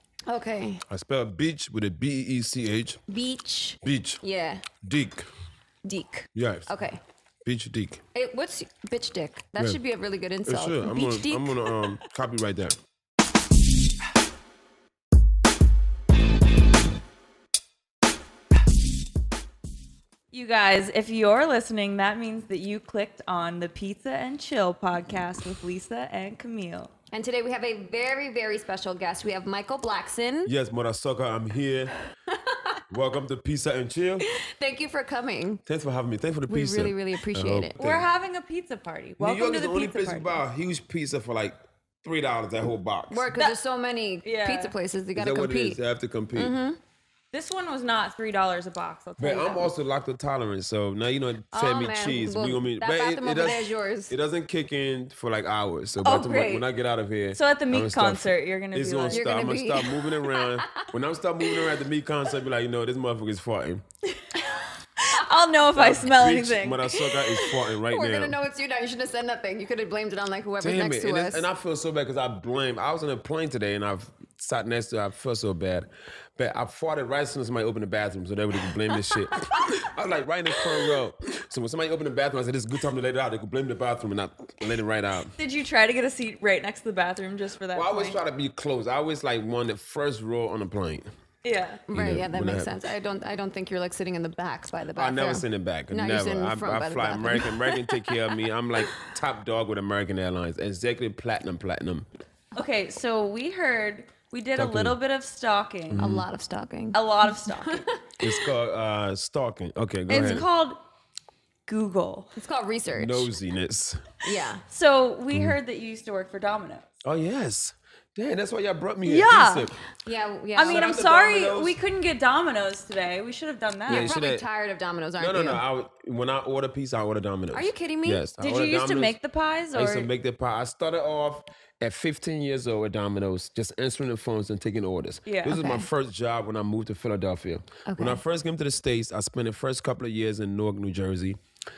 Okay. I spell beach with a B E E C H. Beach. Beach. Yeah. Deek. Deek. Yes. Okay. Beach Deek. Hey, what's bitch dick? That Yeah. should be a really good For insult. sure. I'm Beach gonna, dick. I'm gonna um, copyright that. You guys, if you're listening, that means that you clicked on the Pizza and Chill podcast with Lisa and Camille. and today we have a very, very special guest. We have Michael Blackson. Yes, Motherfucker, I'm here. Welcome to Pizza and Chill. Thank you for coming. Thanks for having me. Thanks for the We pizza. really, really appreciate I hope it. that- We're having a pizza party. New York Welcome to is the, the only pizza place party. you buy a huge pizza for like three dollars. That whole box. Work because there's so many Yeah. pizza places. You Is gotta that what it compete. Mm-hmm. is? I have to compete. This one was not three dollars a box. I'll tell But you that I'm much. also lactose tolerant, so now you know fed Oh, me man. cheese. Well, we gonna be, that but bathroom over does- there is yours. It doesn't kick in for like hours. So by Oh, the time- when great. I get out of here, So at the I'm gonna Meek start- concert, you're gonna it's be gonna like- You're start. I'm gonna gonna be- start moving around. when I'm start moving around at the meat concert, be like, you know, this motherfucker is farting. I'll know if I smell Bitch, anything. Motherfucker is farting right We're now. gonna know it's you now. You should have said nothing. You could have blamed it on like whoever's Damn next it! to And, us. it's- and I feel so bad because I blame. I was on a plane today and I sat next to. I feel so bad, but I farted right as soon as somebody opened the bathroom, so they would have blame this shit. I was like right in the front row. So when somebody opened the bathroom, I said, "This is a good time to let it out." They could blame the bathroom and I let it right out. Did you try to get a seat right next to the bathroom just for that? Well, I always point? try to be close. I always like want the first row on the plane. Yeah. right? know, yeah, that when I makes have- sense. I don't. I don't think you're like sitting in the back by the Oh, I bathroom. never send it back. No, you never. send it I, front by I the fly bathroom. American. American take care of me. I'm like top dog with American Airlines, executive platinum, platinum. Okay, so we heard we did a Stalking. little bit of stalking, A lot of stalking. Mm. a lot of stalking. It's called uh, stalking. Okay, go ahead. it's called Google. It's called research. Nosiness. Yeah. So we heard that you used to work for Domino's. Oh yes. Damn, that's why y'all brought me here. Yeah. Decent. Yeah. Yeah. I mean, Shout I'm out to sorry Domino's. we couldn't get Domino's today. We should have done that. Yeah, I'm you should probably have- tired of Domino's, aren't No, no, you? no. I, would- when I order pizza, I order Domino's. Are you kidding me? Yes. I Did you order used to Domino's. make the pies I used to or make the pie. I started off at 15 years old at Domino's, just answering the phones and taking orders. Yeah. This was my Okay. first job when I moved to Philadelphia. When I Okay. first came to the States, I spent the first couple of years in Newark, New Jersey.